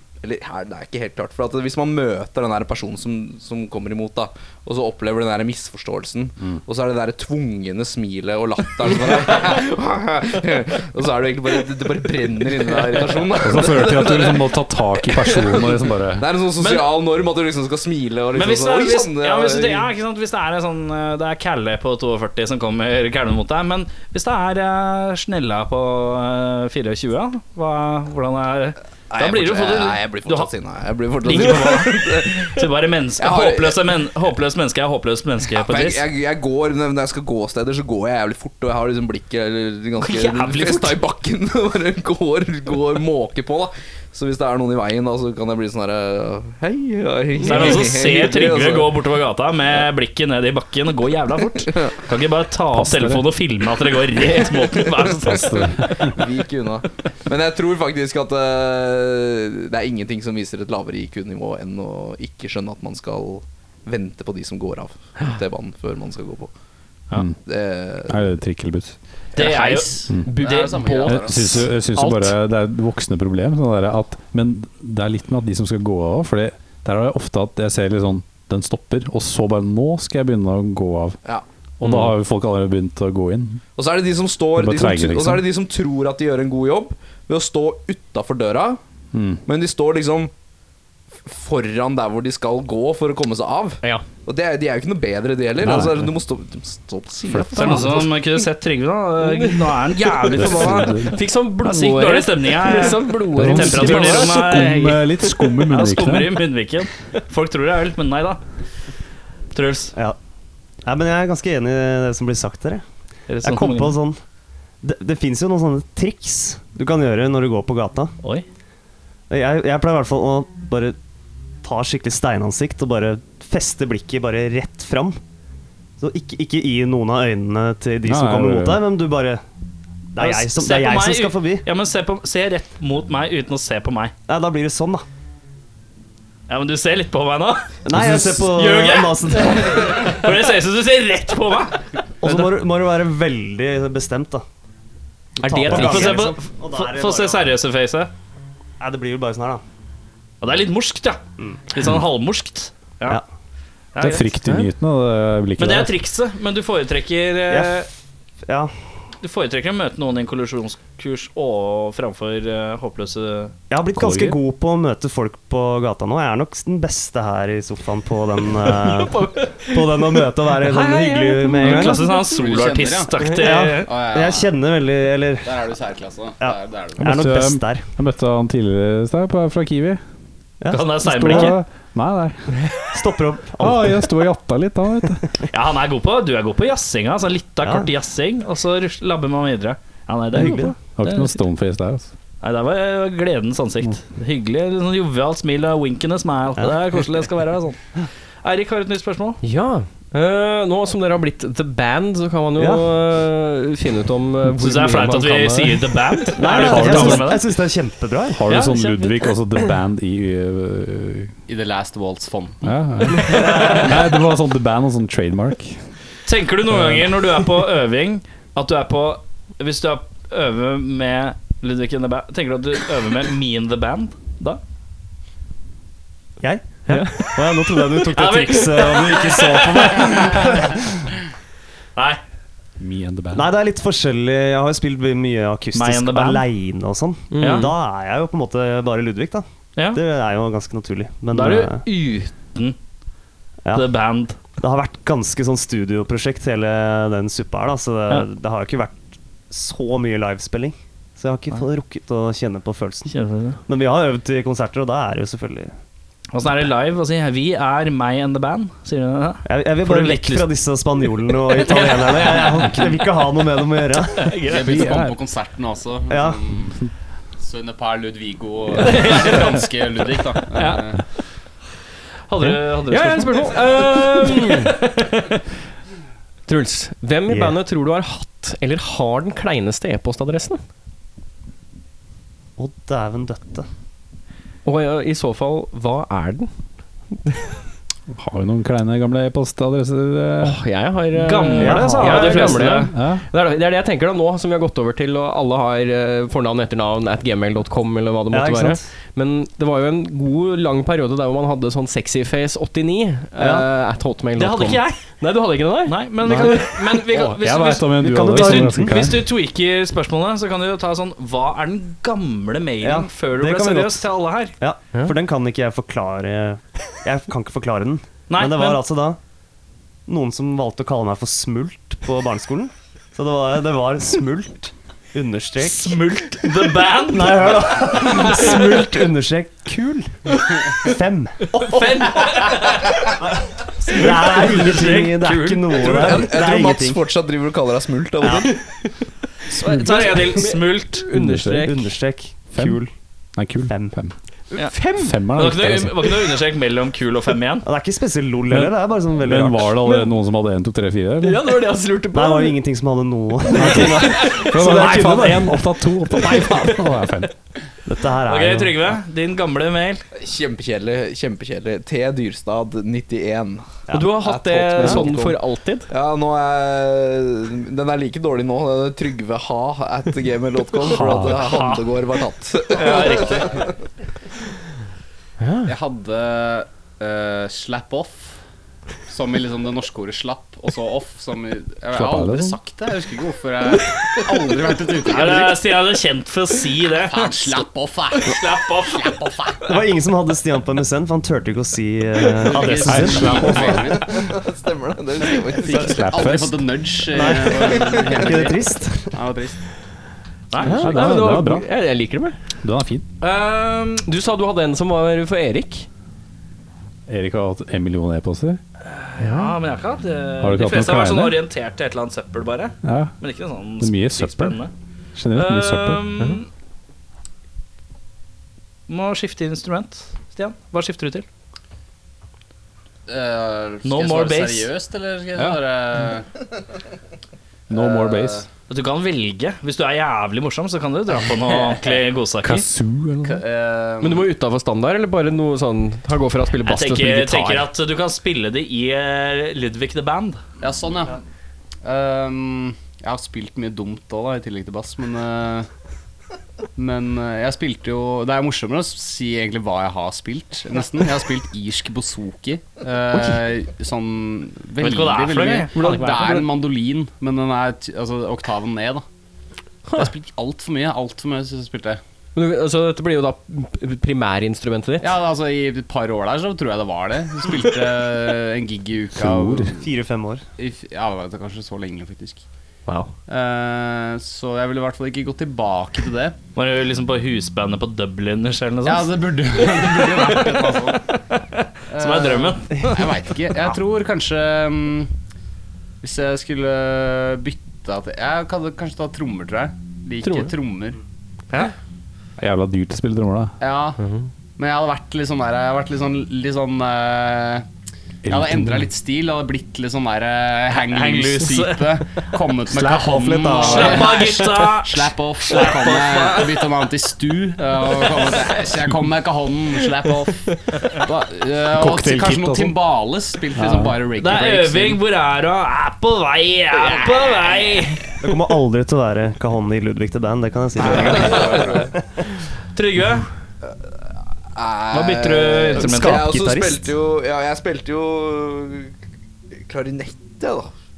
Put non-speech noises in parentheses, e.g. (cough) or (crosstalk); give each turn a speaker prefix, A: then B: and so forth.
A: eller her, det er ikke helt klart. For at Hvis man møter den der personen som, som kommer imot, da og så opplever den der misforståelsen,
B: Mm.
A: og så er det der tvungne smilet og latteren som er- (laughs) Og så er det egentlig bare Det bare brenner inni deg av irritasjon. da.
C: Og
B: (laughs)
C: så fører det til at du liksom må ta tak i personen og liksom bare
A: Det er en sånn sosial norm at du liksom skal smile og
B: Men
A: liksom
B: hvis det er,
A: sånn, «Oi,
B: hvis,
A: sann,
B: ja, hvis, det, ja, ikke sant? hvis det er en sånn eh, Det er Kalle på 42 som kommer kalvende mot deg, men hvis det er eh, Snella på eh, 24, da, hva, hvordan er
A: Nei,
B: Da
A: jeg
B: blir du fått-
A: fortsatt- Nei, jeg blir
B: du har-
A: fortsatt sinna. Jeg blir fortsatt
B: Ligger på
A: sinna.
B: (laughs) Så bare menneske,
A: Jeg har-
B: håpløse men, håpløst menneske er håpløst menneske på et
A: Men jeg,
B: vis.
A: jeg, jeg går, når når jeg skal gå steder, så går jeg jævlig fort. Og jeg har liksom blikket eller
B: Jævlig
A: ganske festa i bakken. (laughs) og Bare går, går måke på, da. Så hvis det er noen i veien, da, så kan jeg bli sånn herre Hei, hei,
B: Så er det noen som
A: hei,
B: ser Trygve
A: altså.
B: gå bortover gata med blikket ned i bakken og gå jævla fort. Kan ikke bare ta opp telefonen og filme at dere går rett mot den? Vær så snill.
A: Vik unna. Men jeg tror faktisk at eh, det er ingenting som viser et lavere IQ-nivå enn å ikke skjønne at man skal vente på de som går av T-banen, før man skal gå på.
C: Ja.
A: Det,
C: Er det trikk eller buss?
B: Det er jo
D: Det er det samme greia der,
C: Jeg syns,
D: altså.
C: jo- jeg syns jo bare det er et voksende problem. Sånn der at, men det er litt med at de som skal gå av For det- der er det ofte at jeg ser litt sånn Den stopper, og så bare Nå skal jeg begynne å gå av.
A: ja.
C: Og da
B: Mm.
C: har jo folk allerede begynt å gå inn.
A: Og så er det de som
C: Det er
A: står
C: bare
A: de som,
C: treige, liksom.
A: Og så er det de som tror at de gjør en god jobb ved å stå utafor døra,
C: Mm.
A: men de står liksom f- foran der hvor de skal gå for å komme seg av.
B: Ja.
A: Og det, er- de er jo ikke noe bedre, de heller.
C: Nei.
A: Altså, du må stå, du må stå på siden.
B: Så er det noen som kunne sett Trygve, da. Nå er han jævlig forbanna.
E: Fikk sånn
B: Det er Sykt
E: blodåre.
B: dårlig stemning her.
E: Litt sånn blodåre.
C: Det er
B: Temperaturen i rommet er
C: Skum, eh, litt skum i
B: Ja, skummer i
C: munnvikene.
B: munnviken. Folk tror det er øl, men nei da. Truls.
F: Ja. Nei, men jeg er ganske enig i det som blir sagt der. jeg.
B: er det
F: Jeg
B: sånn-
F: kom på sånn Det, det fins jo noen sånne triks du kan gjøre når du går på gata.
B: Oi.
F: Jeg, jeg pleier i hvert fall å bare ta skikkelig steinansikt og bare feste blikket bare rett fram. Så ikke, ikke i noen av øynene til de
C: Nei,
F: som
C: nei,
F: kommer
C: nei,
F: mot
C: nei.
F: deg, men du bare Det er jeg som, det er jeg som skal forbi.
B: Ja, men se, på, se rett mot meg uten å se på meg.
F: Nei, da blir det sånn, da.
B: Ja, men du ser litt på meg nå. (laughs)
F: Nei, jeg ser på
B: Gjør jeg? (laughs)
F: nasen.
B: For det ser ut som du ser rett på meg.
F: Og så må, du- må du være veldig bestemt, da. Du
E: Er
F: tar
E: det
F: på
E: trikset?
B: Få
F: gangen,
B: se, på,
F: liksom. Og da
B: få,
F: er det
B: få se
F: bare-
B: seriøse facet.
F: Nei, det blir jo bare sånn her, da.
B: Og det er litt morskt, ja. Litt sånn
F: Mm.
B: halvmorskt.
F: Ja.
B: Ja,
C: Det er
B: greit.
C: fryktinngytende, det blikket
B: Men det er
C: der.
B: trikset. Men du foretrekker, eh,
F: Ja,
B: du foretrekker å møte noen i en kollisjonskurs og framfor eh, håpløse
F: Jeg har blitt ganske god på å møte folk på gata nå. Jeg er nok den beste her i sofaen på (laughs) den, eh, på den å møte og være sånn hyggelig med en gang.
B: Klassisk sånn
F: da.
B: soloartistaktig
F: Ja.
D: Å, ja, ja.
F: Jeg kjenner veldig Eller jeg
D: Der er du særklasse, da.
F: Ja.
D: Der, der er du.
F: er nok
C: Måtte-
F: best der.
C: Jeg møtte han tidligere i sted, på- fra Kiwi.
F: Ja.
B: Han er
C: Sto og-
B: seinblikket.
C: Nei, nei.
F: Stopper opp.
C: Ah, jeg sto og jatta litt da,
B: (laughs)
C: vet du.
B: Ja, han er god på Du er god på jazzinga. Altså, litt av
F: Ja.
B: kort jazzing, og så rusler- labber man videre. Ja, nei, det er hyggelig.
C: Har ikke noe stoneface der, altså.
B: Nei, Der var eh, gledens ansikt. Hyggelig. litt Sånn jovialt smil og winkende smile. Det er koselig det skal være. sånn Eirik har et nytt spørsmål.
E: Ja. Eh, nå som dere har blitt The Band, så kan man jo
F: Ja.
E: eh, finne ut om uh,
B: Syns det er flaut at vi sier The Band?
F: Nei,
B: er du
F: jeg
B: komfortabel
F: syns-
B: med
F: jeg
B: det?
F: syns det er kjempebra. jeg.
C: Har du
B: Ja,
C: sånn
B: kjempe-
C: Ludvig, altså The Band i øh,
D: I The Last Waltz-fonten.
C: ja, (laughs) ja. Nei, det var sånn The Band og sånn trademark.
B: Tenker du noen ganger når du er på øving, at du er på Hvis du er øver med Ludvig in the Band, tenker du at du øver med Me in the Band da?
F: Jeg? Å ja, nå trodde jeg du tok
B: Ja,
F: det
B: men-
F: trikset om du ikke så på meg.
B: Nei.
C: Me and the Band.
F: Nei, det er litt forskjellig. Jeg har jo spilt mye
B: Meg and
F: akustisk
B: the band. Mm.
F: aleine og sånn.
B: Ja.
F: Da er jeg jo på en måte bare Ludvig, da.
B: Ja.
F: Det er jo ganske naturlig. Men
B: Da
F: eh,
B: er du uten
F: Ja.
B: The Band.
F: Det har vært ganske sånn studioprosjekt hele den suppa her, da, så det, det har jo ikke vært så mye livespilling. Så jeg har ikke fått rukket å kjenne på følelsen. Men vi har øvd i konserter, og da er det jo selvfølgelig
B: Åssen er det live? Altså, vi er meg and the band, sier du det?
F: Jeg, jeg vil
B: Får
F: bare
B: du litt
F: vekk fra disse spanjolene og italienerne. Jeg, jeg, har ikke- jeg vil ikke ha noe med dem å gjøre.
D: Jeg begynte å komme på konserten også.
F: Ja.
D: Sånn Sønne Per Ludvigo
C: (laughs)
D: og den franske Ludvig, da. Eh,
B: Hadde du, hadde du
E: Ja, jeg har et
B: spørsmål?
E: spørsmål. Ehm,
B: (laughs)
E: (laughs) Truls, hvem i
F: Yeah.
E: bandet tror du har hatt eller har den kleineste e-postadressen?
F: Å, dæven døtte.
E: Og eh, i så fall, hva er den?
C: Har jo noen kleine gamle e-postadresser. eh.
E: Åh, jeg har eh,
B: Gamle,
E: jeg har-
F: sa
E: ja,
B: de
E: de
B: fleste.
E: fleste. Gamle.
C: Ja.
E: Det, er, det er det jeg tenker da nå, som vi har gått over til, og alle har eh, fornavn, etternavn, at gmail.com, eller hva det
F: Ja,
E: måtte
F: ikke
E: være.
F: sant?
E: Men det var jo en god, lang periode der hvor man hadde sånn sexyface89 eh, at hotmail.com.
B: Det hadde ikke jeg.
E: Nei, du hadde ikke det der?
B: Nei, men vi kan, men vi kan
C: Åh,
B: hvis,
C: Jeg
B: hvis,
C: veit om en du
F: kan
C: hadde.
F: du ta
C: som
F: en
C: ganske klein.
B: hvis du tweaker spørsmålet, så kan du jo ta sånn Hva er den gamle mailen
F: Ja,
B: før du
F: det
B: ble
F: kan vi
B: seriøs til alle her?
F: Ja, for den kan ikke jeg forklare Jeg kan ikke forklare den.
B: Nei,
F: men det var
B: men-
F: altså da noen som valgte å kalle meg for Smult på barneskolen. Så det var, det var Smult understrek
B: Smult the band?
F: Nei, hør da! Smult understrek kul. Fem.
B: Fem?
F: Det er ingenting. Det er ikke noe der.
A: Jeg, jeg
F: Det er
A: tror Mats
F: ingenting.
A: fortsatt driver og kaller deg smult. av og til.
B: Ta en gang til. Smult.
F: Understrek understrek
C: Fem.
F: kul.
C: Nei, kul.
F: Fem.
C: Fem.
B: Ja.
C: Femmeren
B: Det
C: er
B: var ikke
C: viktig.
B: noe,
C: Altså.
B: var ikke noe understrek mellom kul og fem igjen?
F: Ja, Det er ikke spesielt lol heller. Det er bare sånn veldig
C: Men
F: rart.
C: var det allerede noen som hadde 1, 2, 3, 4? Eller?
E: det var det jeg lurte
F: Nei, det var ingenting som hadde
C: (laughs)
F: noe
C: Så det nei, faen, én, opptatt to, opptatt Nei, faen! Nå er jeg fem.
F: Dette her
B: Ok,
F: er jo
B: Eh, Trygve. Din gamle mail.
A: Kjempekjedelig. kjempekjedelig T. Dyrstad 91.
E: Og du har hatt det
A: Ja,
E: sånn
A: hotmail.com.
E: for alltid?
A: Ja, nå er Den er like dårlig nå. den er Trygve ha at gmail.com. For at eh, Handegård var tatt.
B: Ja, riktig.
D: Jeg hadde eh, slap off, som i liksom det norske ordet slapp, og så off, som i Jeg, har
C: Slapp av,
D: aldri
C: liksom.
D: sagt det. Jeg husker ikke hvorfor jeg aldri vært et uttrykk.
B: Ja,
D: jeg
B: det
D: har
B: er- Stian er kjent for å si det.
D: brukt. Faen, slapp off, jeg.
B: Slapp av.
D: Slapp off, eh. jeg.
F: Det var ingen som hadde Stian på MSN, for han turte ikke å si eh, adressen
D: Nei,
F: sin.
D: slapp off, jeg.
A: (laughs) Stemmer det? det husker jeg
D: Fikk
A: faktisk.
D: Aldri fått en nudge. eh,
F: Er ikke det trist?
D: Det var trist.
C: Ja,
E: Nei,
C: det
E: men
C: er-
E: det
C: det
E: var
C: er bra.
E: Jeg, jeg liker det med.
C: Den er fin.
B: Um,
E: Du sa du hadde en som var for Erik.
C: Erik har hatt en million e-poster.
B: ja, men jeg har ikke hatt det.
C: Har du ikke
B: De
C: hatt noen
B: fleste har vært sånn
C: kleine?
B: orientert til et eller annet søppel, bare.
C: Ja,
B: Men ikke noe sånn
C: Det er mye
B: sykt
C: søppel.
B: spennende.
C: generelt mye søppel.
B: Um, Må skifte instrument, Stian. Hva skifter du til?
D: Eh,
B: No
D: skal
B: more
D: jeg eh, svare
B: bass.
D: seriøst, eller skal jeg
C: Ja.
D: svare
E: Eh,
C: No more base.
B: Du kan velge. Hvis du er jævlig morsom, så kan du dra på noe (laughs) ordentlig godsaker.
C: Kazoo eller noe sånt.
D: eh,
E: Men du må utafor standard, eller bare noe sånn Han går fra å spille
B: Jeg
E: bass til å
B: tenker,
E: spille
B: tenker
E: gitar.
B: at du kan spille det i eh, Ludvig the Band.
D: Ja, sånn, ja. Ehm, jeg har spilt mye dumt òg, da, i tillegg til bass, men eh, Men eh, jeg spilte jo Det er morsommere å si egentlig hva jeg har spilt, nesten. Jeg har spilt irsk bozuki. eh, sånn
B: Vet
D: veldig,
B: ikke hva det er for
D: veldig
B: noe,
D: mye.
B: jeg. Hvordan-
D: Det er en mandolin, men den er t- altså, oktaven ned, da. Jeg har spilt altfor mye. Altfor mye så spilte jeg.
E: Men du, altså, dette blir jo da primærinstrumentet ditt.
D: Ja, altså I et par år der så tror jeg det var det. Jeg spilte eh, en gig i uka. og-
F: Fire-fem år.
D: i f- Ja, det var kanskje så lenge, faktisk.
E: Wow.
D: Eh, så jeg ville i hvert fall ikke gå tilbake til det.
B: Var du liksom på husbandet på Dubliners eller noe
D: Ja,
B: sånt?
D: det burde (laughs) det burde jo vært det, altså.
B: (laughs) Som er drømmen.
D: Eh, Jeg veit ikke. Jeg tror kanskje mm, Hvis jeg skulle bytta til Jeg kan kanskje ta trommer, tror jeg. Liker
E: Trommer?
D: trommer.
C: Jævla dyrt å spille trommer, da.
D: Ja. Men jeg hadde vært litt sånn der Jeg hadde vært litt sånn, litt sånn eh, jeg hadde endra litt stil. Jeg hadde blitt litt sånn der eh, hang
B: Hang
D: loose-type. Kommet med
F: Slap off litt, da.
D: og-
B: Slapp av, gutta!
C: (laughs)
D: Slap off. Så jeg kom med bytta navn til Stu. eh, Og kom med, så jeg kom med kahonnen. Slap off. Da, eh, og
C: Cocktailkit
D: kanskje
C: og
D: noe
C: sånn.
D: timbales. Spilt liksom bare
B: Det
D: reggae
B: er
D: breaks.
B: øving. Hvor er du? Er på vei, er på vei.
F: Det kommer aldri til å være Kahon i Ludvig til band, det kan jeg si. med en gang.
B: Trygve, hva bytter du instrument
A: Skal
B: til?
A: jeg også
F: Gitarist.
A: spilte jo Ja, jeg spilte jo klarinett, jeg, da.